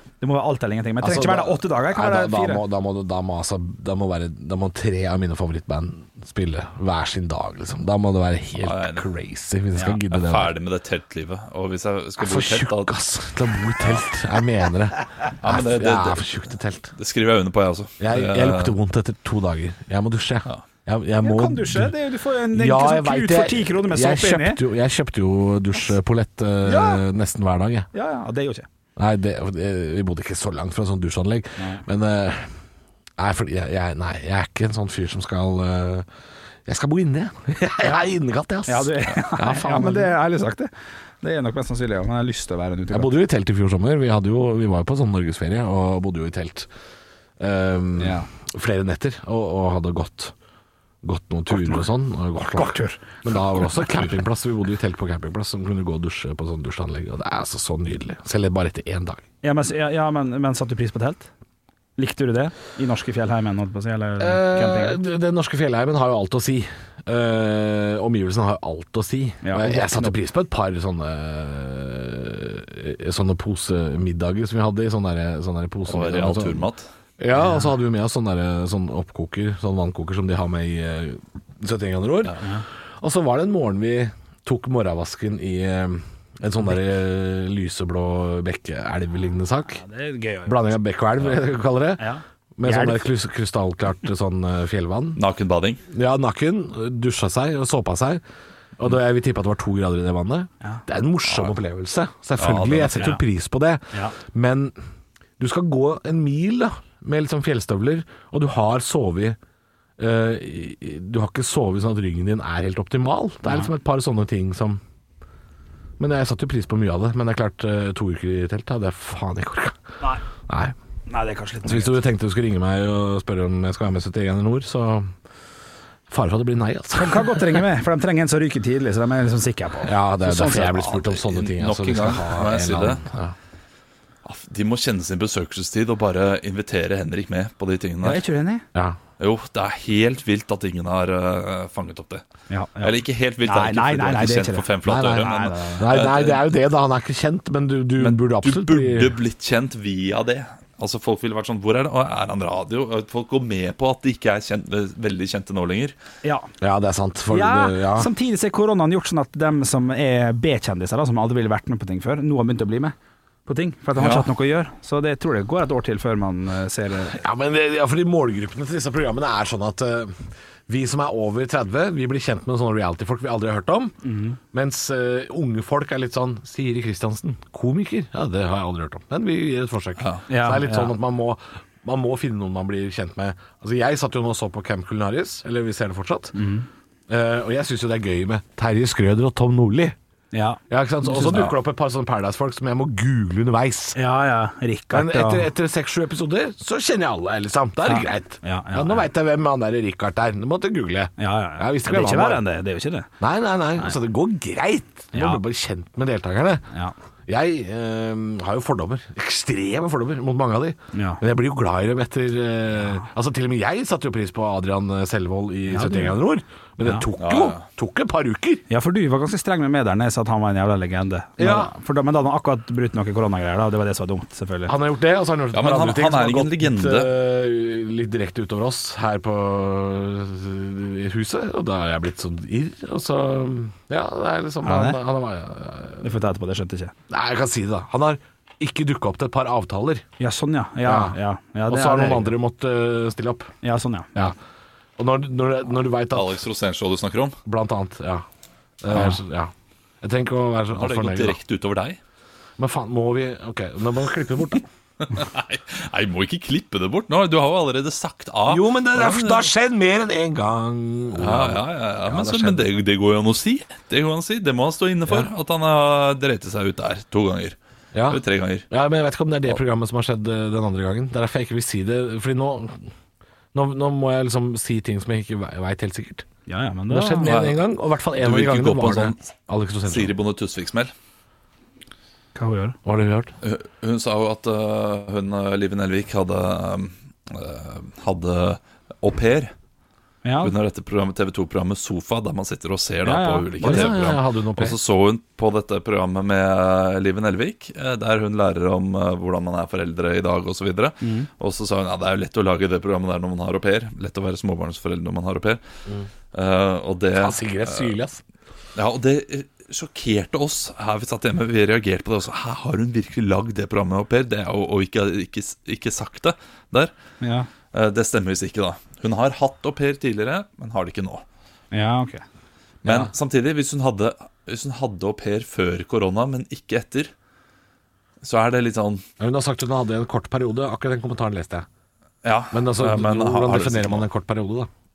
Det må være alt eller ingenting. Men Altså, jeg trenger ikke være da- der åtte dager. Jeg kan Nei, da, være der da, må, fire. da, må, da, må, altså, da, må være, da må tre av mine favorittband spille hver sin dag, liksom. Da må det være helt Nei, det- crazy hvis jeg skal Jeg gidde er det. ferdig med det teltlivet. Og hvis jeg Jeg skal er bo for i telt, tjukk, da ass, til å bo i telt. Jeg mener det. Ja, men det- det- jeg det- er for tjukk til telt. Det skriver jeg under på, jeg også. Eh, Jeg, Det- jeg lukter vondt etter to dager. Jeg må dusje. Ja. Jeg, jeg må Ja, kan du ikke? Det er, jo- du får en, en Ja, sånn jeg vet klut det. for ti kroner med Jeg såpe inni. kjøpte jo, jeg kjøpte jo dusjpolett eh, Ja. nesten hver dag, jeg. Ja, ja, det er jo ikke Nei, det, det- vi bodde ikke så langt fra sånn dusjanlegg, men eh, nei, fordi jeg, jeg, nei, jeg er ikke en sånn fyr som skal eh, Jeg skal bo inne, jeg. Jeg er innekatt, jeg, ass. ja, du, Ja, faen. ja, men det er ærlig sagt, det. Det er nok mest sannsynlig. ja. Men jeg har lyst til å være en Jeg utekamp. bodde jo i telt i fjor sommer. Vi, hadde jo, vi var jo på sånn norgesferie og bodde jo i telt um, Ja. flere netter. Og, og hadde gått, gått noen turer og sånn. Og gått, Gått tur. Men da var det også campingplass. Vi bodde jo i telt på campingplass som kunne gå og dusje på sånn dusjanlegg. Og det er altså så nydelig. Selv bare etter én dag. Ja, men, ja, ja men, men satte du pris på telt? Likte du det? I norske fjellheimen, holdt på å si? Eller Eh, camping? d- den norske fjellheimen har jo alt å si. Eh, omgivelsene har jo alt å si. Eh, Ja, og jeg våkne satte opp. pris på et par sånne eh, Sånne posemiddager som vi hadde i sånne, der- sånne der Og posemiddager. real sånn- turmat. Ja, og så hadde vi med oss sånn, derre- sånn oppkoker, sånn vannkoker som de har med i eh, 71 grader år. Og så var det en morgen vi tok morgenvasken i eh, en sånn der eh, lyseblå bekkeelv-lignende sak. Ja, det er gøy å gjøre. Blanding av bekk og elv, jeg kaller det. Ja. Med sånn Elv. der klus- krystallklart sånn eh, fjellvann. Nakenbading. Ja, naken, dusja seg og såpa seg. Og da jeg vil tippe at det var to grader i det vannet. Det er en morsom opplevelse. Selvfølgelig. Ja, det er- jeg setter jo pris på det. Ja. Men du skal gå en mil da, med litt sånn fjellstøvler, og du har sovet eh, i- i- Du har ikke sovet sånn at ryggen din er helt optimal. Det er liksom et par sånne ting som Men jeg satte jo pris på mye av det. Men det er klart, eh, to uker i telt hadde jeg faen ikke orka. Nei. Nei. Nei, det er kanskje litt Så hvis du tenkte du skulle ringe meg og spørre om jeg skal være med 71 Nord, så Fare for at det blir nei, altså. De kan godt ringe med, for de trenger en som ryker tidlig, så de er liksom sikre på. Ja, det er Så sånn derfor jeg sett- blir spurt om sånne ting. Nok Altså, en vi skal gang, ha må jeg en si eller det. annen- ja. Aff, De må kjenne sin besøkelsestid og bare invitere Henrik med på de tingene. Ja, der. er ikke du enig? Ja. Jo, det er helt vilt at ingen har eh, fanget opp det. Ja, ja. Eller ikke helt vilt, Nei, det er ikke, nei, fordi nei, han nei, det er er ikke kjent det. for fem flate Nei, øre, nei, men, Nei, nei, det er jo det, da. Han er ikke kjent, men du, du men burde du absolutt burde bli blitt kjent via det. Altså Folk ville vært sånn Hvor er det? Å, er han radio? Og Folk går med på at de ikke er kjent, eh, veldig kjente nå lenger. Ja. Ja, det er sant. For, ja, ja. Samtidig så er koronaen gjort sånn at dem som er B-kjendiser, da, som aldri ville vært med på ting før, nå har begynt å bli med på ting. For at de har Ja. ikke hatt noe å gjøre. Så det tror jeg går et år til før man eh, ser det. Ja, men det, ja, fordi målgruppene til disse programmene er sånn at eh, vi som er over 30, vi blir kjent med sånne reality-folk vi aldri har hørt om. Mens eh, unge folk er litt sånn Siri Kristiansen, komiker? Ja, det har jeg aldri hørt om. Men vi gir et forsøk. Ja. Så det er litt Ja, sånn ja. at man må, man må finne noen man blir kjent med. Altså, jeg satt jo nå og så på Camp Culinaris, eller vi ser det fortsatt. Eh, og jeg syns jo det er gøy med Terje Skrøder og Tom Nordli. Ja, Ja, ikke sant? Så- Og så dukker det opp et par sånne Paradise-folk som jeg må google underveis. ja. ja. Men Rikard etter, og etter seks-sju episoder så kjenner jeg alle, liksom. Da er det Ja. greit. Ja, ja, nå ja. veit jeg hvem han der Richard er. Nå måtte jeg google. ja, ja, ja. Jeg visste Det er hvem han ikke var. verre enn det. Det er jo ikke det. Nei, nei, nei. Så det går greit. Nå Ja. blir du bare kjent med deltakerne. Ja. Jeg eh, har jo fordommer. Ekstreme fordommer mot mange av de. Ja. Men jeg blir jo glad i dem etter eh, Altså Til og med jeg satte jo pris på Adrian Selvold i 71 grader nord. Men det tok jo Ja, ja. tok et par uker. Ja, for du var ganske streng med mederne, så at han var en jævla legende. Men- Ja. For da, men da hadde han akkurat brutt noen koronagreier, da. og Det var det som var dumt, selvfølgelig. Han har gjort det, og så har han gjort Ja, et par men han- andre ting han som er har ingen gått, eh, litt direkte utover oss her på eh, huset, og da har jeg blitt sånn irr. Og så Ja, det er liksom Er han, det? han, har- Det får jeg ta etterpå, det skjønte jeg ikke. Nei, jeg kan si det, da. Han har ikke dukka opp til et par avtaler, Ja, sånn ja. Ja, Ja. ja. ja og det så har er noen det. andre måttet eh, stille opp. Ja, sånn ja. Ja. Og når, når, når du veit at Alex Rosénshow du snakker om, Blant annet, ja. Det er så- ja. Jeg trenger ikke å være så har det altfor gått nøye. da. direkte utover deg? Men faen, må vi Ok, nå må vi klippe det bort, da. Nei, nei, må ikke klippe det bort nå. Du har jo allerede sagt A. Jo, men det, det har skjedd mer enn én gang. Ja, ja, ja, ja. Men, det så, skjedde. men det, det går jo an å si. Det går an å si, det må han stå inne for. At han har dreit seg ut der to ganger. Ja. Eller tre ganger. Ja, men Jeg vet ikke om det er det programmet som har skjedd eh, den andre gangen. Det er derfor jeg ikke vil si det. Fordi nå Nå, nå må jeg liksom si ting som jeg ikke veit helt sikkert. Ja, ja, men Det da har skjedd mer enn én gang, og i hvert fall en av de Du vil ikke gangene gå på var det en sånn Alex Rosenthal. Siri Bonde Tusvik-smell. Hva hun gjør? Hva har du hørt? Hun- Hun sa jo at øh, hun, øh, Live Nelvik, hadde, øh, hadde au pair Ja. under dette programmet, TV2-programmet Sofa, der man sitter og ser da, Ja, ja. på ulike Ja, ja, TV-program. ja, hadde hun au pair. og så så hun på dette programmet med øh, Live Nelvik, eh, der hun lærer om eh, hvordan man er foreldre i dag osv. videre Og så sa hun ja, det er jo lett å lage det programmet der når man har au pair. Lett å være småbarnsforeldre når man har au pair. Eh, og det Ja, Sigrid er syrlig, ass. ja, og det eh, sjokkerte oss her vi satt hjemme. Vi reagerte på det også. Her har hun virkelig lagd det programmet, au pair, det er jo- og ikke, ikke, ikke sagt det der. ja. Eh, Det stemmer visst ikke, da. Hun har hatt au pair tidligere, men har det ikke nå. Ja, ok. Men samtidig, hvis hun hadde, hvis hun hadde au pair før korona, men ikke etter, så er det litt sånn Ja, Hun har sagt hun hadde en kort periode. Akkurat den kommentaren leste jeg. Ja, Men altså, eh, men har- hvordan har det- definerer man en kort periode, da?